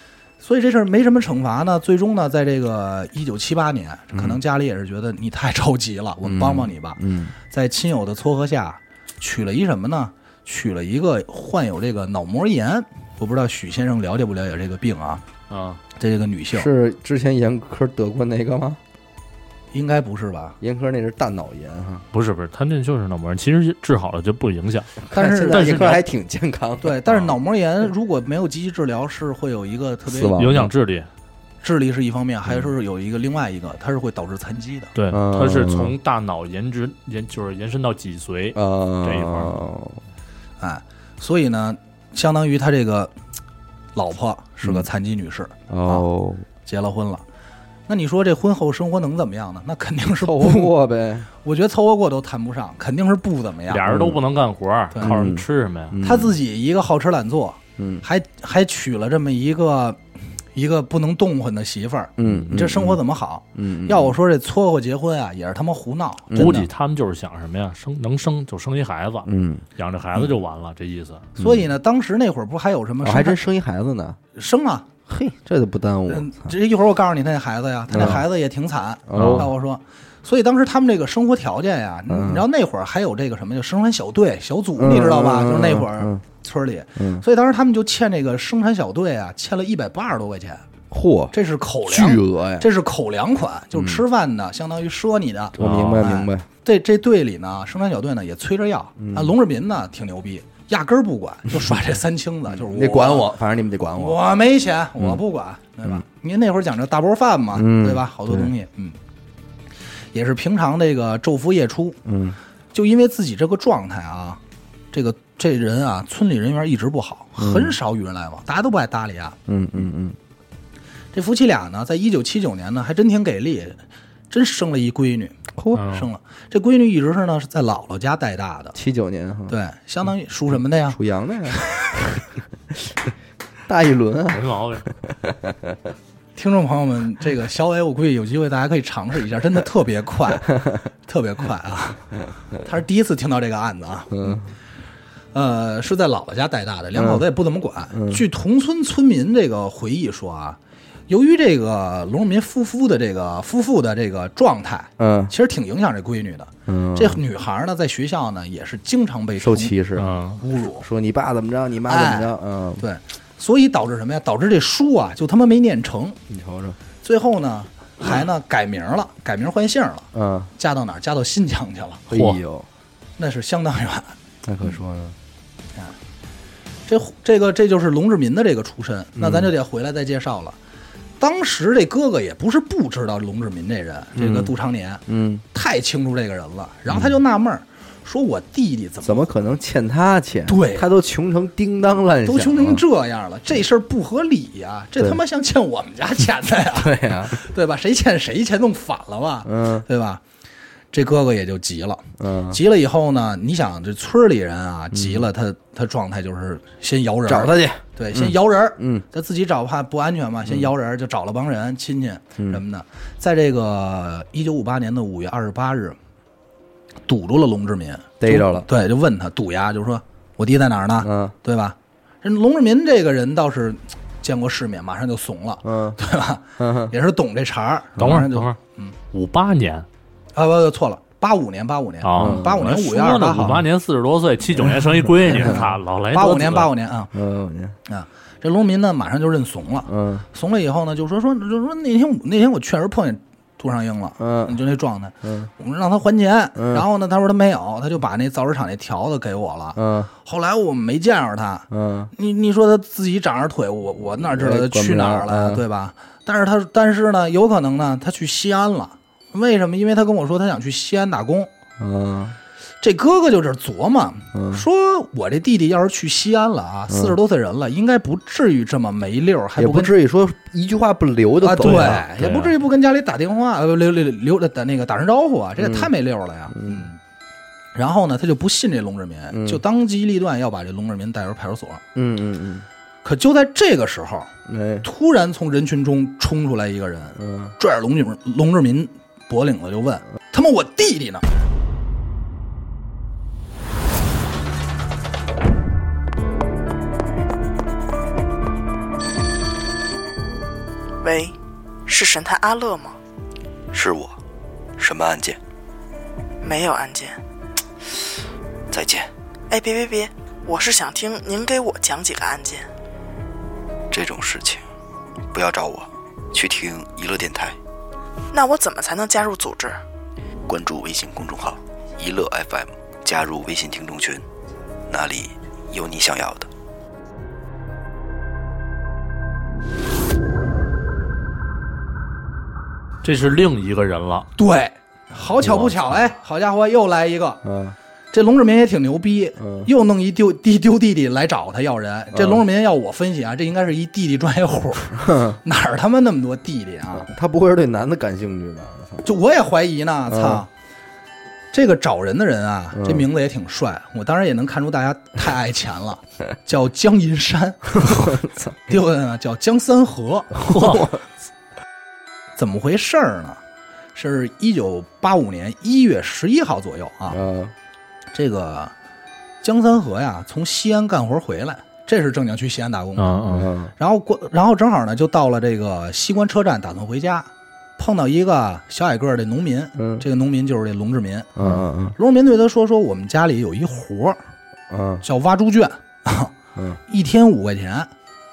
所以这事儿没什么惩罚呢。最终呢，在这个一九七八年，可能家里也是觉得你太着急了，我们帮帮你吧。嗯，在亲友的撮合下，娶了一什么呢？娶了一个患有这个脑膜炎，我不知道许先生了解不了解这个病啊？啊，这这个女性是之前严科得过那个吗？应该不是吧？严科那是大脑炎哈，不是不是，他那就是脑膜炎，其实治好了就不影响。但是看现在啊但是严你科要还挺健康的。对，但是脑膜炎如果没有积极治疗，是会有一个特别死亡影响智力，智力是一方面，还是有一个另外一个，它是会导致残疾的。对，嗯它是从大脑延直延就是延伸到脊髓，呃，这一块哎，所以呢，相当于他这个老婆是嗯个残疾女士，哦，结了婚了。那你说这婚后生活能怎么样呢？那肯定是凑不，合过呗。我觉得凑合过都谈不上，肯定是不怎么样。俩人都不能干活，对靠什么吃什么呀？哎嗯他自己一个好吃懒做，嗯还还娶了这么一个一个不能动混的媳妇儿， 嗯，你这生活怎么好？嗯，嗯要我说这撮合结婚啊，也是他妈胡闹，真的估计他们就是想什么呀，生能生就生一孩子，嗯，养着孩子就完了，这意思。所以呢，当时那会儿不是还有什么我生嗯哦还真产生一孩子呢，生啊？嘿，这都不耽误。嗯，这一会儿我告诉你他那孩子呀，他那嗯孩子也挺惨。哦要我说，所以当时他们这个生活条件呀，你嗯你知道那会儿还有这个什么叫生产小队、小组，嗯你知道吧？嗯就是那会儿嗯村里，嗯，所以当时他们就欠这个生产小队啊，欠了一百八十多块钱，嚯，这是口巨粮，额呀！这是口粮款，就吃饭嗯的，相当于赊你的。我明白明白，这这队里呢，生产小队呢也催着要嗯啊，龙志民呢挺牛逼，压根儿不管，就耍这三清子，就是你得嗯管我，反正你们得管我。我没钱，我不管，对吧？您那会儿讲究大锅饭嘛，嗯对吧？好多东西，嗯，也是平常这个昼伏夜出，嗯，就因为自己这个状态啊，这个这人啊，村里人缘一直不好，很少与人来往，大家都不爱搭理啊。嗯嗯嗯，这夫妻俩呢，在一九七九年呢，还真挺给力，真生了一闺女，嚯，嗯生了这闺女一直是呢是在姥姥家带大的，七九年哈，对，相当于属什么的呀？属羊的呀， 大一轮啊，没毛 病，听众朋友们，这个小伟，我估计有机会大家可以尝试一下，真的特别 快，特别快啊！他是第一次听到这个案子啊，嗯呃，是在姥姥家带大的，两口子也不怎么管。嗯据同村村民这个回忆说啊，由于这个龙民夫妇的这个夫妇的这个状态，嗯其实挺影响这闺女的。嗯，这女孩呢，在学校呢也是经常被受同歧视，啊嗯，侮辱，说你爸怎么着，你妈怎么着，嗯，对，所以导致什么呀？导致这书啊，就他妈没念成。你瞅瞅，最后呢，还呢改名了，改名换姓了，嗯，嫁到哪儿？嫁到新疆去了，哎呦，那是相当远。那可说呢，这这个这就是龙志民的这个出身，那咱就得回来再介绍了。当时这哥哥也不是不知道龙志民这人，这个杜长年、嗯，太清楚这个人了，然后他就纳闷儿，说我弟弟怎么怎么可能欠他钱？对他都穷成叮当乱响，都穷成，啊这样了？这事儿不合理呀、这他妈像欠我们家钱的呀， 对呀，对吧？谁欠谁钱弄反了吧？嗯对吧？这哥哥也就急了，嗯，急了以后呢，你想这村里人啊，急了他他状态就是先摇人儿，找他去，对，先摇人儿，嗯，他自己找怕不安全嘛，先摇人儿就找了帮人亲戚嗯什么的，在这个一九五八年的五月二十八日，堵住了龙志民，逮着了就对，就问他堵呀，就说我弟在哪儿呢？嗯对吧？这龙志民这个人倒是见过世面，马上就怂了，嗯对吧？嗯也是懂这茬儿，等会马儿上等就会儿，五八年啊不不错了，八五年八五年嗯啊，八五年五月二十八号嗯五，八年四十多岁，七九年生一闺女，操，老来八五年八五五年啊嗯啊！这农民呢，马上就认怂了，嗯怂了以后呢，就说说就说那天我那天我确实碰见杜尚英了，嗯你就那状态，嗯我们让他还钱，嗯然后呢，他说他没有，他就把那造纸厂那条子给我了。嗯后来我没见着他，嗯，你你说他自己长着腿，我我哪知道他去哪儿我了，也管不了嗯对吧？但是他但是呢，有可能呢，他去西安了。为什么？因为他跟我说他想去西安打工。嗯这哥哥就这琢磨，嗯说我这弟弟要是去西安了啊，四十多岁人了，应该不至于这么没溜儿，还也不不跟至于说一句话不留的啊，走了，对，也不至于不跟家里打电话，呃，留留留的那个打声招呼啊，这也太没溜儿了呀。嗯。然后呢，他就不信这龙志民，就当机立断要把这龙志民带回派出所。嗯嗯可就在这个时候，嗯，哎，突然从人群中冲出来一个人，嗯拽着龙志龙志民脖领子就问：“他妈，我弟弟呢？”喂，是神探阿乐吗？是我，什么案件？没有案件。再见，哎，别别别，我是想听您给我讲几个案件。这种事情不要找我，去听娱乐电台，那我怎么才能加入组织？关注微信公众号“娱乐 FM”，加入微信听众群，那里有你想要的。这是另一个人了。对，好巧不巧，哎，好家伙，又来一个。嗯，这龙志民也挺牛逼，嗯又弄一丢弟丢弟弟来找他要人。这龙志民要我分析啊，这应该是一弟弟专业户， 哪儿他妈那么多弟弟啊？他不会是对男的感兴趣吧？我操就我也怀疑呢，操！这个找人的人啊，这嗯名字也挺帅，我当然也能看出大家太爱钱 了，叫江银山，对 不对呢？叫江三 河，怎么回事儿呢？是一九八五年一月十一号左右啊，嗯这个江三河呀，从西安干活回来，这是正经去西安打工的。嗯嗯，嗯然后过，然后正好呢，就到了这个西关车站，打算回家，碰到一个小矮个儿的农民。嗯这个农民就是这龙志民。嗯嗯龙志民对他说：“说我们家里有一活儿嗯叫挖猪圈，啊嗯，一天五块钱，